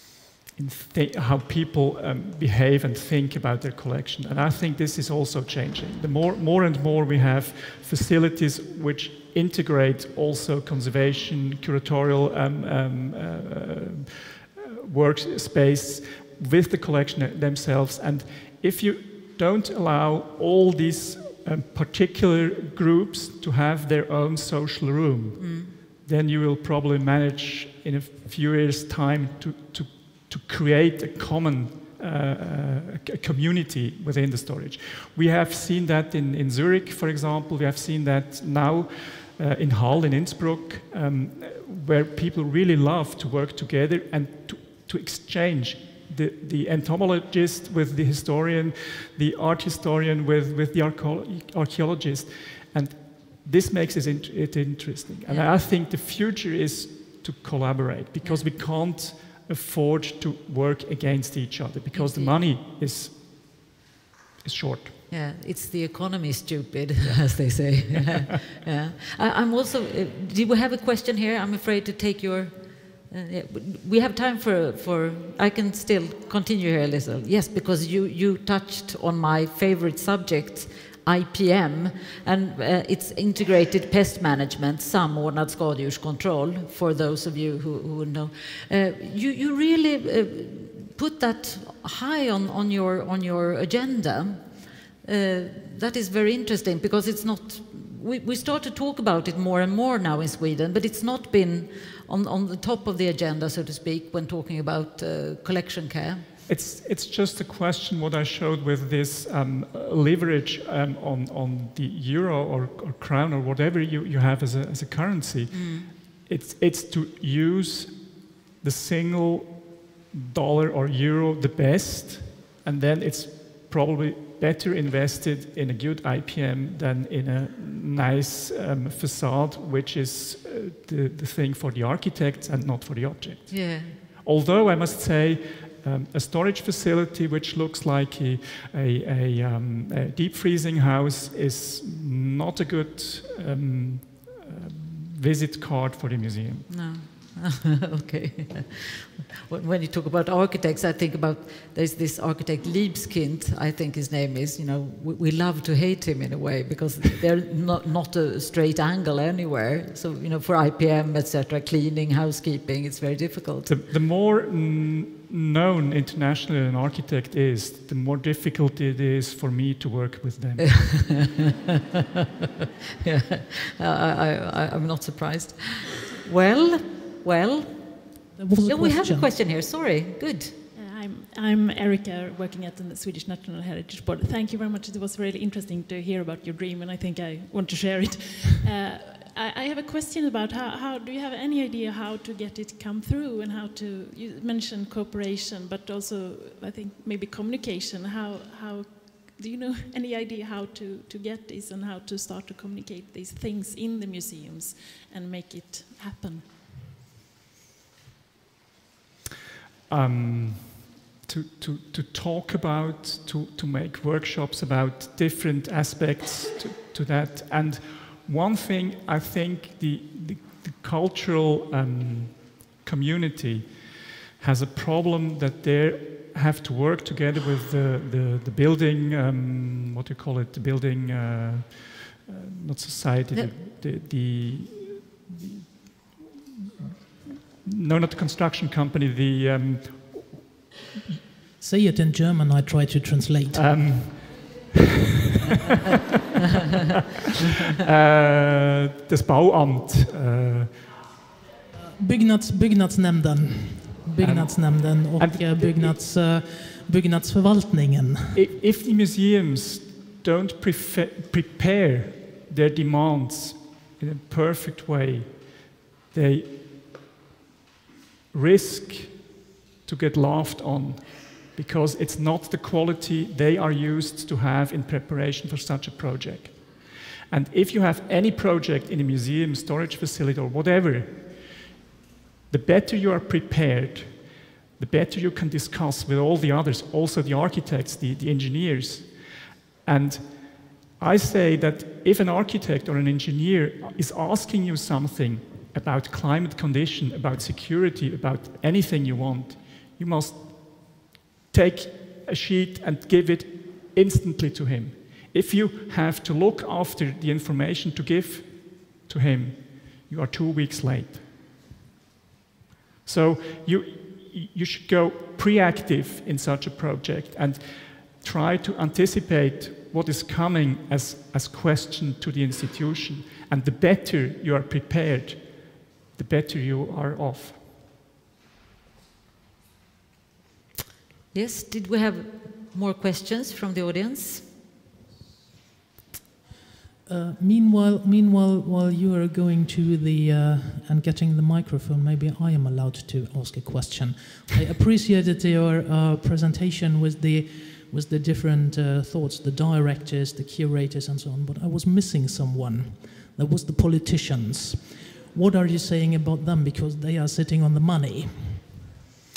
in how people um, behave and think about their collection. And I think this is also changing. The more, more and more we have facilities which integrate also conservation, curatorial um, um, uh, workspace with the collection themselves. And if you don't allow all these um, particular groups to have their own social room, mm then you will probably manage in a few years' time to, to, to create a common a community within the storage. We have seen that in, in Zurich, for example. We have seen that now uh, in Hall in Innsbruck, um, where people really love to work together and to, to exchange the, the, entomologist with the historian, the art historian with, with the archaeologist. And this makes it, it interesting. And yeah. I think the future is to collaborate because we can't afford to work against each other because the money is, is short. Yeah, it's the economy stupid, as they say. yeah. I, am also, uh, do we have a question here? I'm afraid to take your. Uh, yeah. We have time for, for. I can still continue here a little. Yes, because you, you touched on my favorite subject, IPM, and uh, it's integrated pest management, samordnad skadedjurskontroll, for those of you who, who know. Uh, you, you really uh, put that high on, on, your, on your agenda. Uh, that is very interesting because it's not, we, we start to talk about it more and more now in Sweden, but it's not been on, on the top of the agenda, so to speak, when talking about uh, collection care. It's, it's just a question what I showed with this um, leverage um, on, on the euro or, or, crown or whatever you, you have as a, as a currency. Mm. It's, it's to use the single dollar or euro the best, and then it's probably better invested in a good IPM than in a nice um, facade, which is uh, the, the thing for the architects and not for the object. Yeah. Although I must say, um, a storage facility which looks like a, a, a, um, a, deep freezing house is not a good um, uh, visit card for the museum. No. okay. when you talk about architects, I think about there's this architect Libeskind, I think his name is. You know, we, we love to hate him in a way because they're not not a straight angle anywhere. So you know, for IPM, etc., cleaning, housekeeping, it's very difficult. The, the more known internationally an architect is, the more difficult it is for me to work with them. yeah, I, I, I'm not surprised. Well. Well, yeah, we have a question here. Sorry. Good. I'm, I'm Erica, working at the Swedish National Heritage Board. Thank you very much. It was really interesting to hear about your dream, and I think I want to share it. Uh, I, I, have a question about how, how, do you have any idea how to get it come through and how to, you mentioned cooperation, but also I think maybe communication. How, how do you know any idea how to, to get this and how to start to communicate these things in the museums and make it happen? Um, to, to, to talk about, to, to make workshops about different aspects to, to that. And one thing I think the, the, the cultural um, community has a problem that they have to work together with the, the, the building, um, what do you call it, the building, uh, uh, not society, the, the, the no, not the construction company, the. Um, Say it in German, I try to translate. Um, uh, das Bauamt. Uh, Byggnads, byggnadsnämnden. Byggnadsnämnden och and byggnads, uh, byggnadsförvaltningen. If the museums don't prepare their demands in a perfect way, they risk to get laughed on because it's not the quality they are used to have in preparation for such a project. And if you have any project in a museum, storage facility, or whatever, the better you are prepared, the better you can discuss with all the others, also the architects, the, the engineers. And I say that if an architect or an engineer is asking you something about climate condition, about security, about anything you want, you must take a sheet and give it instantly to him. If you have to look after the information to give to him, you are two weeks late. So you, you should go preactive in such a project and try to anticipate what is coming as, as question to the institution. And the better you are prepared, the better you are off. Yes, did we have more questions from the audience? Uh, meanwhile, meanwhile, while you are going to the uh, and getting the microphone, maybe I am allowed to ask a question. I appreciated your uh, presentation with the with the different uh, thoughts, the directors, the curators, and so on. But I was missing someone. That was the politicians. What are you saying about them? Because they are sitting on the money.